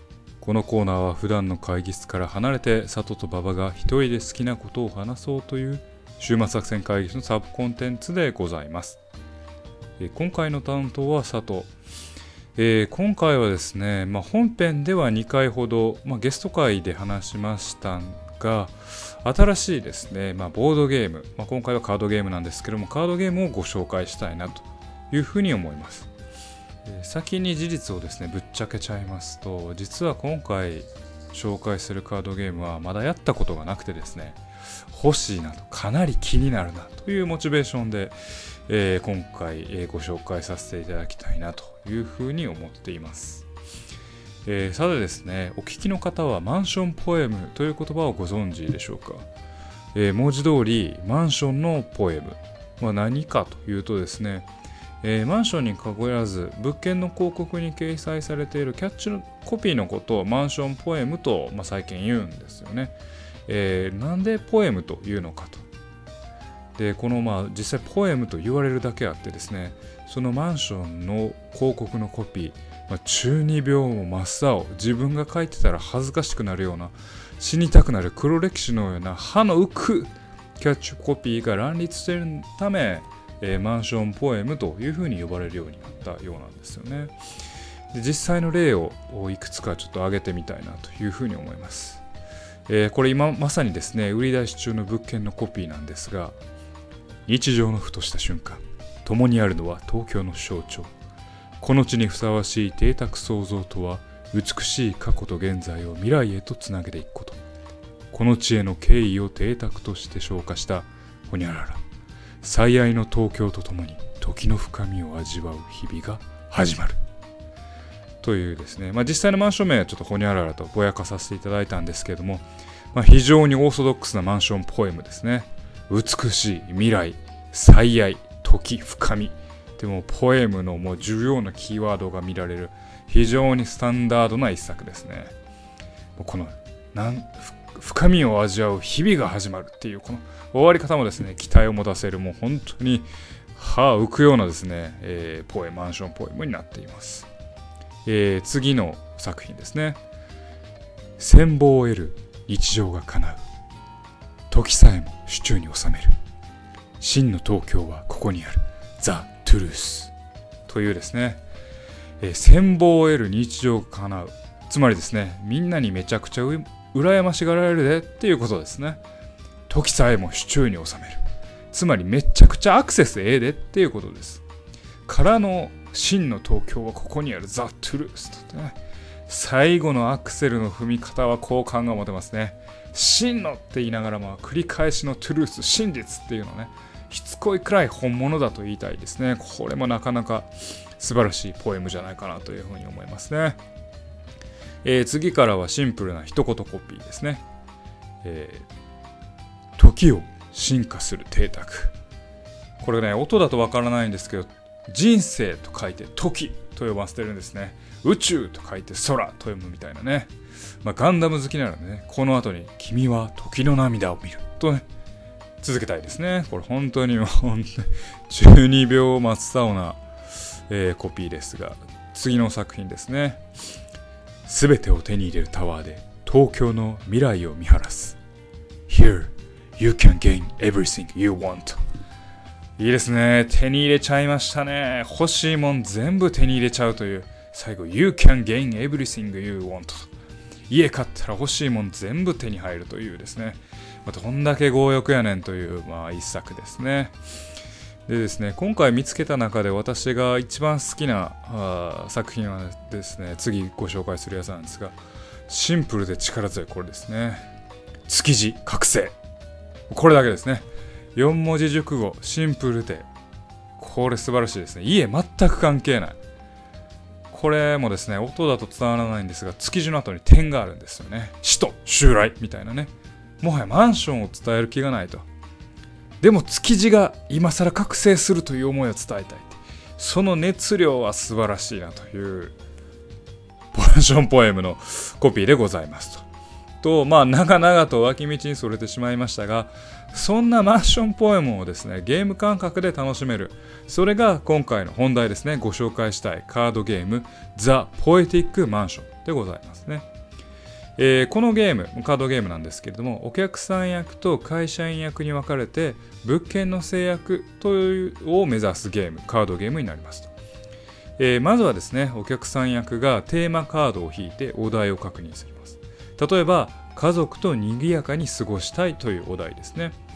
このコーナーは普段の会議室から離れて佐藤と馬場が一人で好きなことを話そうという週末作戦会議室のサブコンテンツでございます。え今回の担当は佐藤えー、今回はですね、まあ、本編では2回ほど、まあ、ゲスト会で話しましたが新しいですね、まあ、ボードゲーム、ま今回はカードゲームなんですけどもカードゲームをご紹介したいなというふうに思います、先に事実をですねぶっちゃけちゃいますと実は今回紹介するカードゲームはまだやったことがなくてですね欲しいなとかなり気になるなというモチベーションで、えー、今回、えー、ご紹介させていただきたいなというふうに思っています。えー、さてですね、お聞きの方はマンションポエムという言葉をご存知でしょうか、え、文字通りマンションのポエムは何かというとですね、えー、マンションに限らず物件の広告に掲載されているキャッチのコピーのことをマンションポエムと、まあ、最近言うんですよね、えー、なんでポエムというのかと。でこのまあ実際ポエムと言われるだけあってですねそのマンションの広告のコピー、まあ、中二病も真っ青自分が書いてたら恥ずかしくなるような死にたくなる黒歴史のような歯の浮くキャッチコピーが乱立しているため、えー、マンションポエムというふうに呼ばれるようになったようなんですよね。で実際の例をいくつかちょっと挙げてみたいなというふうに思います、えー、これ今まさにですね売り出し中の物件のコピーなんですが日常のふとした瞬間共にあるのは東京の象徴。この地にふさわしい邸宅創造とは美しい過去と現在を未来へとつなげていくこと。この地への敬意を邸宅として昇華したほにゃらら。最愛の東京とともに時の深みを味わう日々が始まる。というですね、まあ、実際のマンション名はちょっとほにゃららとぼやかさせていただいたんですけども、まあ、非常にオーソドックスなマンションポエムですね。美しい未来最愛時深みでもポエムのもう重要なキーワードが見られる非常にスタンダードな一作ですね。このなん深みを味わう日々が始まるっていうこの終わり方もですね期待を持たせるもう本当に歯浮くようなですね、えー、ポエマンションポエムになっています、えー、次の作品ですね。戦望を得る日常が叶う。時さえも手中に収める。真の東京はここにある。ザ・トゥルース。というですね、えー、戦望を得る日常が叶う。つまりですねみんなにめちゃくちゃ羨ましがられるでっていうことですね。時さえも手中に収める。つまりめちゃくちゃアクセスええでっていうことです。からの真の東京はここにある。ザ・トゥルースとね。最後のアクセルの踏み方は好感が持てますね。真のって言いながらも繰り返しのトゥルース、真実っていうのね、しつこいくらい本物だと言いたいですね。これもなかなか素晴らしいポエムじゃないかなというふうに思いますね。えー、次からはシンプルな一言コピーですね。えー、時を進化する邸宅。これね、音だとわからないんですけど、人生と書いて時と呼ばせてるんですね。宇宙と書いて空と読むみたいなね。まあ、ガンダム好きならね、この後に、君は時の涙を見る。とね、続けたいですね。これ本当に、本当に、12秒真っ青な、えー、コピーですが、次の作品ですね。すべてを手に入れるタワーで、東京の未来を見晴らす。Here, you can gain everything you want. いいですね。手に入れちゃいましたね。欲しいもん全部手に入れちゃうという。最後、You can gain everything you want. 家買ったら欲しいもん全部手に入るというですね、まあ、どんだけ強欲やねんという、まあ、一作ですね。でですね、今回見つけた中で私が一番好きなあ作品はですね、次ご紹介するやつなんですが、シンプルで力強いこれですね。築地覚醒。これだけですね。4文字熟語、シンプルで、これ素晴らしいですね。家全く関係ない。これもですね、音だと伝わらないんですが、築地の後に点があるんですよね。死と襲来みたいなね。もはやマンションを伝える気がないと。でも築地が今更覚醒するという思いを伝えたい。その熱量は素晴らしいなという、ポーションポエムのコピーでございますと。と、まあ、長々と脇道にそれてしまいましたが、そんなマンションポエムをですね、ゲーム感覚で楽しめる。それが今回の本題ですね、ご紹介したいカードゲーム、ザ・ポエティック・マンションでございますね。えー、このゲーム、カードゲームなんですけれども、お客さん役と会社員役に分かれて、物件の制約というを目指すゲーム、カードゲームになりますと。えー、まずはですね、お客さん役がテーマカードを引いてお題を確認します。例えば、家族と賑やかに過ごしたいというお題ですね。